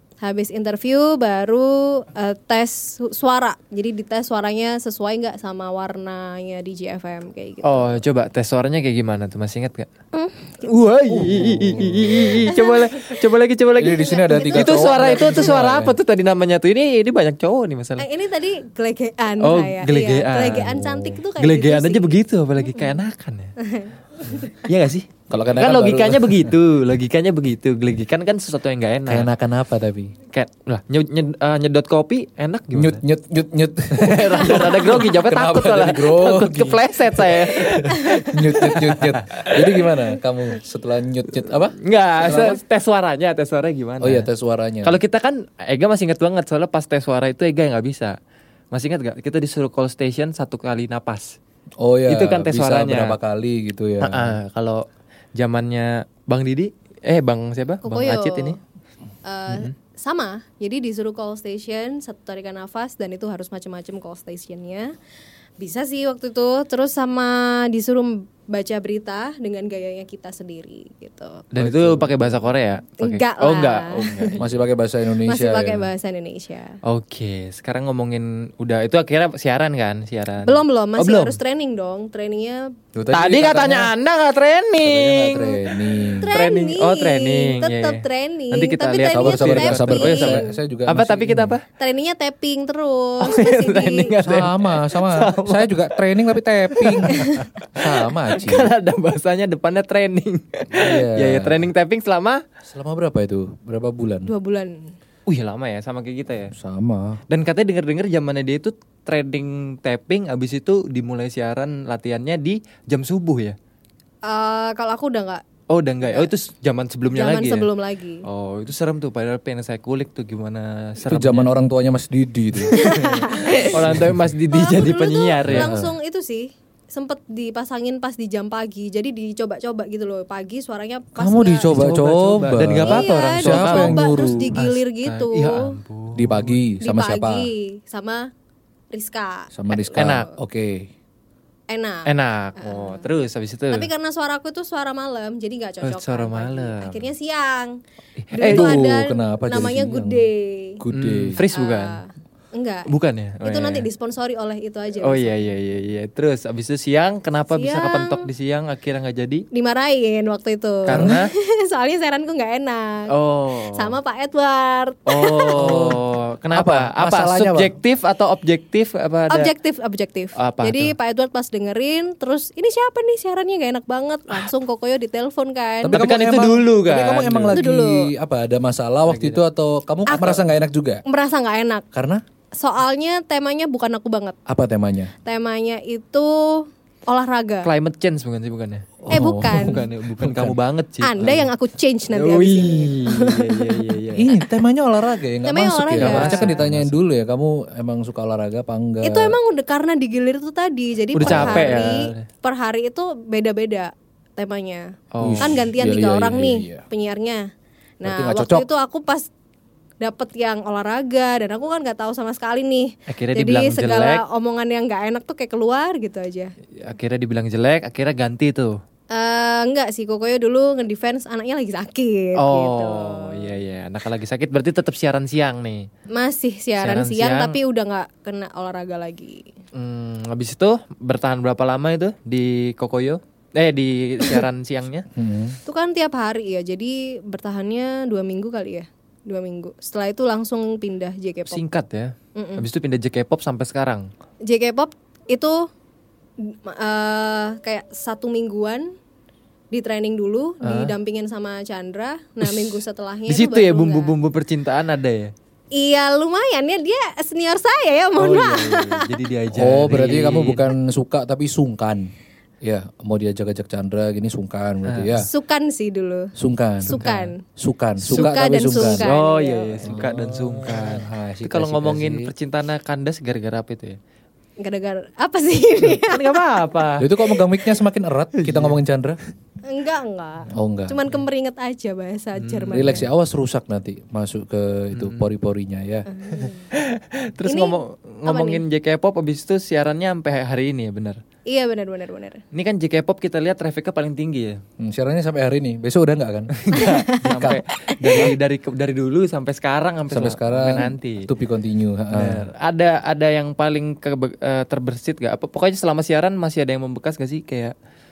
Habis interview baru eh, tes su- suara. Jadi dites suaranya sesuai nggak sama warnanya di JFM kayak gitu. Oh, coba tes suaranya kayak gimana tuh? Masih ingat gak? Wah, i- i- i- i- i- coba la- coba lagi, coba lagi. Jadi di sini ada tiga Oh. Itu cowok, suara ada itu itu tiga suara cewek. apa tuh tadi namanya tuh? Ini ini banyak cowok nih masalah. Eh, ini tadi gelegean Oh, saya. Iya, gelegean. gelegean cantik tuh kayak Gelegean gitu aja sih. begitu apalagi keenakan ya. Iya gak sih? Kalau kan, keenakan baru- logikanya begitu, logikanya begitu. Gelegekan kan sesuatu yang gak enak. Enakan apa tapi? Kayak lah nyed- nyed- eh, nyedot kopi enak gimana? Nyut nyut nyut nyut. Rada-rada grogi, jawabnya Kenapa takut soalnya. jadi grogi? Takut kepleset saya. nyut nyut nyut nyut. Jadi gimana kamu setelah nyut nyut apa? Enggak, se- tes suaranya, tes suaranya gimana? Oh iya tes suaranya. Kalau kita kan Ega masih ingat banget soalnya pas tes suara itu Ega yang nggak bisa. Masih ingat gak? Kita disuruh call station satu kali napas. Oh ya, Itu kan tes bisa suaranya. berapa kali gitu ya. Ah, kalau zamannya Bang Didi, eh Bang siapa? Kokoyo. Bang Acit ini. Eh, Mm-hmm. sama. Jadi disuruh call station, satu tarikan nafas dan itu harus macam-macam call stationnya. Bisa sih waktu itu. Terus sama disuruh baca berita dengan gayanya kita sendiri gitu. Oh, Dan itu pakai bahasa Korea? Pakai- Enggak Oh lah. enggak. Oh, enggak. Masih pakai bahasa Indonesia. Masih pakai ya? bahasa Indonesia. Oke, sekarang ngomongin udah itu akhirnya siaran kan, siaran. Belum belum, masih Oh, belum. harus training dong. Trainingnya Tuh, Tadi kan- katanya Anda nggak katanya training. nggak training. Training. Training. Oh, training. Iya, Tetap iya. training. Nanti kita Tapi lihat. Sabar trainingnya sabar tuh sabar sabar. Oh, ya, sabar. tapping. Saya juga Apa masih tapi kita apa? Trainingnya tapping terus. iya, masih di- training nggak training? sama, sama Saya juga training tapi tapping. sama Aci. Kan ada bahasanya depannya training. Iya. Iya, ya, training tapping selama Selama berapa itu? Berapa bulan? dua bulan. Wih lama ya sama kayak kita ya. Sama. Dan katanya denger-denger zamannya dia itu trading tapping abis itu dimulai siaran latihannya di jam subuh ya. Eh, kalau aku udah nggak Oh udah enggak. ya? Oh itu s- zaman sebelumnya zaman lagi. ya? sebelum lagi. Oh itu serem tuh padahal pengen saya kulik tuh gimana Itu serem. zaman orang tuanya Mas Didi itu. Orang tua Mas Didi Kalau aku jadi dulu tuh penyiar ya. Langsung itu sih sempet dipasangin pas di jam pagi. Jadi dicoba-coba gitu loh. Pagi suaranya pas Kamu nggak- dicoba-coba. Dan nggak apa-apa Iya, orang tua siapa tahu. yang dicoba nyuruh? terus digilir gitu. Ya ampun. Di pagi Di sama pagi siapa? sama Rizka. Sama Rizka. Enak. Oke. Enak. Enak. Oh terus habis itu. Ah. Tapi karena suaraku tuh suara malam, jadi nggak cocok. kan Oh, suara malam. Akhirnya siang. Dulu Eh, tuh aduh, ada kenapa jadi namanya siang? Good Day. Good day. Hmm, freeze bukan? Ah, enggak. Bukan ya? Oh, itu iya, nanti iya. disponsori oleh itu aja. Oh iya iya iya iya. Terus abis itu siang kenapa bisa Siang. kepentok di siang akhirnya nggak jadi? dimarahin waktu itu Karena? soalnya saranku nggak enak Oh. sama Pak Edward Oh. kenapa? Apa? Apa, Masalahnya, Bang? subjektif atau objektif apa ada? objektif objektif Apa jadi tuh? Pak Edward pas dengerin terus ini siapa nih siarannya nggak enak banget langsung Kokoyo ditelepon kan Ah. Tapi kan kamu itu gitu. dulu Tapi kan? kamu emang Itu lagi dulu. apa ada masalah waktu itu atau kamu merasa nggak enak juga? merasa nggak enak Karena soalnya temanya bukan aku banget apa temanya? temanya itu olahraga Climate change bukan sih bukannya? eh bukan, Bukan, ya, bukan, kamu banget sih. anda yang aku change nanti Wih, abis ini. iya, iya, iya, iya. Ini temanya olahraga ya, nggak Temanya masuk olahraga. ya. Harusnya kan ditanyain dulu ya, kamu emang suka olahraga apa enggak? itu emang udah karena digilir itu tadi jadi Udah per capek ya. hari per hari itu beda-beda temanya Oh. kan gantian Iya, tiga iya, orang iya, nih iya. penyiarnya nah Berarti nggak waktu cocok. itu aku pas dapet yang olahraga dan aku kan nggak tahu sama sekali nih Akhirnya jadi dibilang segala jelek. omongan yang nggak enak tuh kayak keluar gitu aja Akhirnya dibilang jelek, akhirnya ganti tuh. Eh enggak sih Kokoyo dulu ngedefense anaknya lagi sakit gitu Oh, iya iya. Anak lagi sakit berarti tetap siaran siang nih. masih siaran, Siaran siang, siang. tapi udah nggak kena olahraga lagi Hmm, habis itu bertahan berapa lama itu di Kokoyo? eh di siaran siangnya. Hmm. Itu kan tiap hari ya, jadi bertahannya dua minggu kali ya, dua minggu. Setelah itu langsung pindah JKPop. Singkat ya. Mm-mm. Habis itu pindah J-K-pop sampai sekarang. JKPop itu eh, kayak satu mingguan di training dulu, didampingin sama Chandra. Nah minggu setelahnya Ah. Di itu situ baru ya nggak- bumbu-bumbu percintaan ada ya. Iya lumayan ya dia senior saya ya mohon iya, maaf. iya, iya. Jadi diajak. Oh berarti kamu bukan suka tapi sungkan. Ya mau diajak-ajak Chandra gini sungkan berarti Ah. iya. ya. Sukan sih dulu. Sungkan. Sukan. Sukan. Suka, Suka tapi dan sungkan. sungkan. Oh iya, iya. suka dan sungkan. Ah, Tapi sika, kalau sika, ngomongin sika. percintaan kandas gara-gara apa itu ya? Gara-gara apa sih ini? Kan nggak apa-apa. Loh, Itu kok megang mic-nya semakin erat Iya. kita ngomongin Chandra. enggak enggak. Oh enggak. Cuman kemeringet aja bahasa Hmm, Jerman. Relax ya, awas rusak nanti masuk ke itu pori-porinya ya. Hmm. Terus Ini ngomong apa ngomongin J-K-pop abis itu siarannya sampai hari ini ya benar. Iya benar benar benar. Ini kan J-K-pop kita lihat trafficnya paling tinggi ya. Hmm, siarannya sampai hari ini. Besok udah enggak kan? sampai dari dari dari dulu sampai sekarang sampai, Sampai sel- sekarang sampai nanti. to be continue. ha, ha. Bener. Ada ada yang paling kebe- eh, terbersit gak? Apa pokoknya selama siaran masih ada yang membekas gak sih kayak